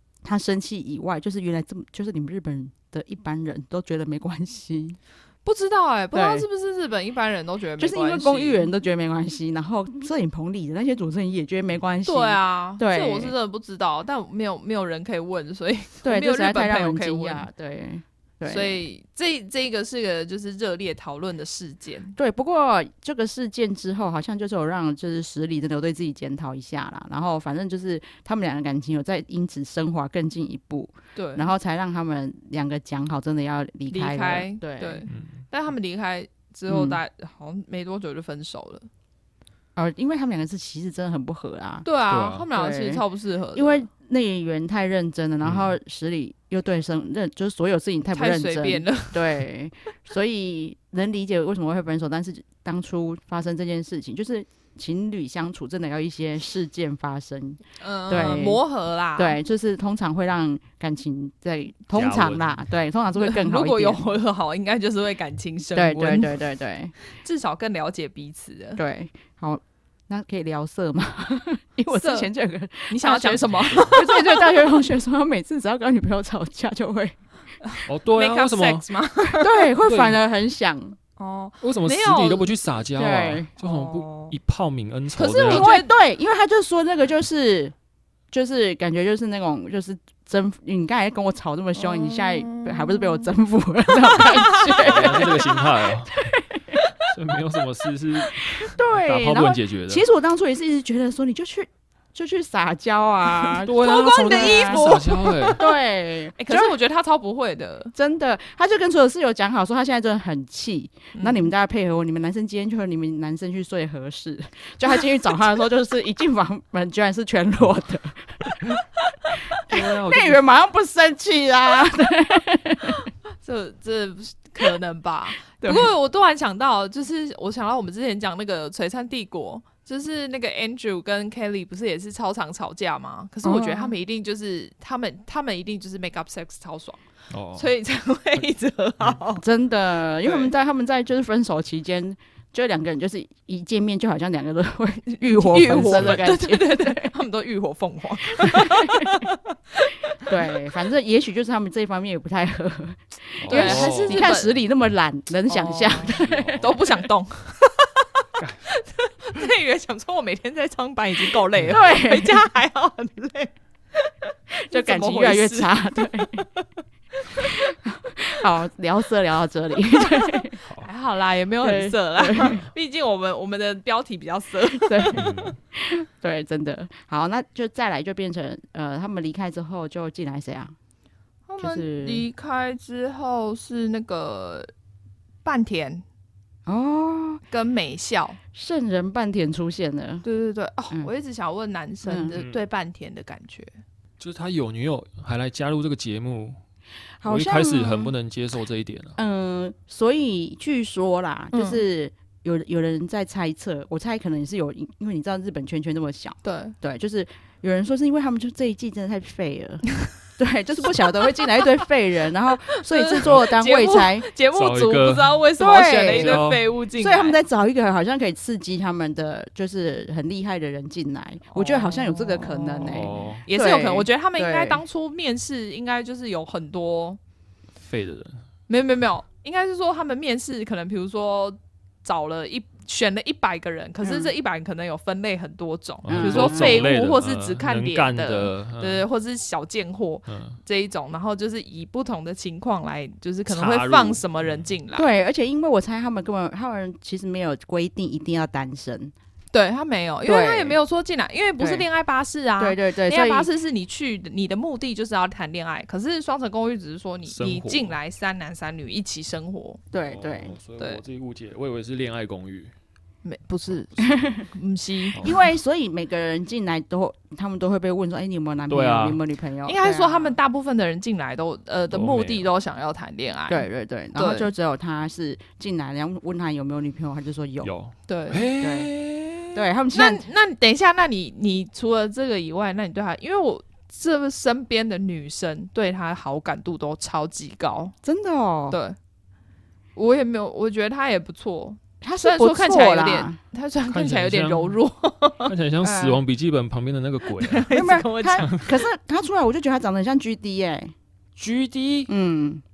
他生气以外，就是原来这么，就是你们日本的一般人都觉得没关系，不知道哎、不知道对是不是日本一般人都觉得没就是因为关系公寓人都觉得没关系，然后摄影棚里的那些主持人也觉得没关系。对，啊，对这我是真的不知道，但没有没有人可以问，所以对，这没有实在日本太让朋友人可以惊问讶。对，对，所以这这个是个就是热烈讨论的事件。对，不过这个事件之后，好像就是有让就是十里真的有对自己检讨一下啦。然后反正就是他们两个感情有在因此升华更进一步，对，然后才让他们两个讲好真的要离离开了。开，对对嗯，但他们离开之后，嗯大概好像没多久就分手了。呃，因为他们两个是其实真的很不合啊，对对啊啊，他们两个其实对超不适合的，因为内员太认真了，然后嗯十里又对生认就是所有事情太不太认随真，便了。对，所以能理解为什么会分手，但是当初发生这件事情，就是情侣相处真的要一些事件发生。 嗯，对磨合啦。对，就是通常会让感情在通加常温啦，对，通常是会 更好如一果有点。磨合好，应该就是会感情升对温，对对对对至少更了解彼此了。对，好，那可以聊色吗？ 因为我之色前就有个，你想要大学讲什么？我之前就有大学同学说，他每次只要跟女朋友吵架就 会，哦对 Make 啊，为 up 什么 sex 吗？ 对，会反而很想，哦，为什么没实有力都不去撒娇啊对？就很不哦一炮泯恩仇可是这我因样。觉为得对，因为他就说那个就是就是感觉就是那种就是。征服你刚才跟我吵这么凶，你现在还不是被我征服了？那种感觉原 来是这个心态哦，所以没有什么事是打对，炮然不后能解决的。其实我当初也是一直觉得说，你就去就去撒娇 啊，对啊，脱光什么你的都衣不服撒娇 哎，对， 哎，可是我觉得他超不会的。真的，他就跟所有室友讲好说，他现在真的很气，嗯那你们大家配合我，你们男生今天就和你们男生去睡合适。 就他进去找他的时候，就是一进房门居然是全裸 的，对啊，我就那人马上不生气 啊啦。这这不是可能吧？ 对不过我突然想到，就是我想到我们之前讲那个《璀璨帝国》，就是那个 Andrew 跟 Kelly 不是也是超常吵架吗？可是我觉得哦他们一定就是、他们他们一定就是 make up sex 超爽，哦，所以才会一直和好。哦真的，因为对他们在他们在就是分手期间。就两个人就是一见面，就好像两个人会 欲火浴焚火身的焚感觉。对对对对，他们都浴火凤凰。对，反正也许就是他们这一方面也不太合。哦对还还是是你日看本十里那么懒，能想象。 哦都不想 动。内员想说，我每天在上班已经够累了，回 对，家还要很累，哎 就感情越来越差。对，好，聊色聊到这里， 还好啦，也没有很色啦， 毕竟我们我们的标题比较色。对嗯 对，真的好，那就再来就变成呃，他们离开之后就进来谁啊？他就是们离开之后是那个半田哦，跟美笑，圣人半田出现了，对对对，哦，嗯我一直想问男生的嗯对半田的感觉，就是他有女友还来加入这个节目，好我一像开始很不能接受这一点啊。嗯、所以据说啦，就嗯是。有有人在猜测，我猜可能也是有，因因为你知道日本圈圈那么小，对，对，就是有人说是因为他们就这一季真的太废了， 对，就是不晓得会进来一堆废人，然后所以制作单位节目才，节目找一组不个哦知道为什么对选了一堆废物进来，所以他们在找一个好像可以刺激他们的，就是很厉害的人进来，我觉得好像有这个可能呢、欸哦，也是有可能，对我觉得他们应该对当初面试应该就是有很多废的人，没有没有没有，应该是说他们面试可能，比如说找了一选了一百个人，可是这一百可能有分类很多种，哦嗯比如嗯说废种类的物，或是嗯只看能脸干的，的，嗯对，或是小贱货嗯，这一种，然后就是以不同的情况来，就是可能插会入放什么人进来。对，而且因为我猜他们根本他们其实没有规定一定要单身，对他没有，因为他对也没有说进来，因为不是对恋爱巴士啊。对对对，所恋爱以巴士是你去的，你的目的就是要谈恋爱。可是双城公寓只是说你生活你进来三男三女一起生活，对对哦，所以对我自己误解，我以为是恋爱公寓，没不哦是， 不是，因为所以每个人进来都他们都会被问说，哎，你有没有男朋对友？啊你有没有女朋友？应该对说啊他们大部分的人进来都呃的都目没的有都想要谈恋爱。对对对，然后对就只有他是进来，然后问他有没有女朋友，他就说有。有，对。哎，对他们现那在那你等一下，那你你除了这个以外，那你对他，因为我这身边的女生对他好感度都超级高，真的哦，对。我也没有，我觉得他也不错。他虽是然不说看起来错有啦点，他虽然看看起起来来有点像柔弱，看起来像《死亡笔记本》旁边的那个 鬼啊 没有一直跟没我有他，可是他出来我就觉得他长得很像 GD 哎， ，GD，嗯，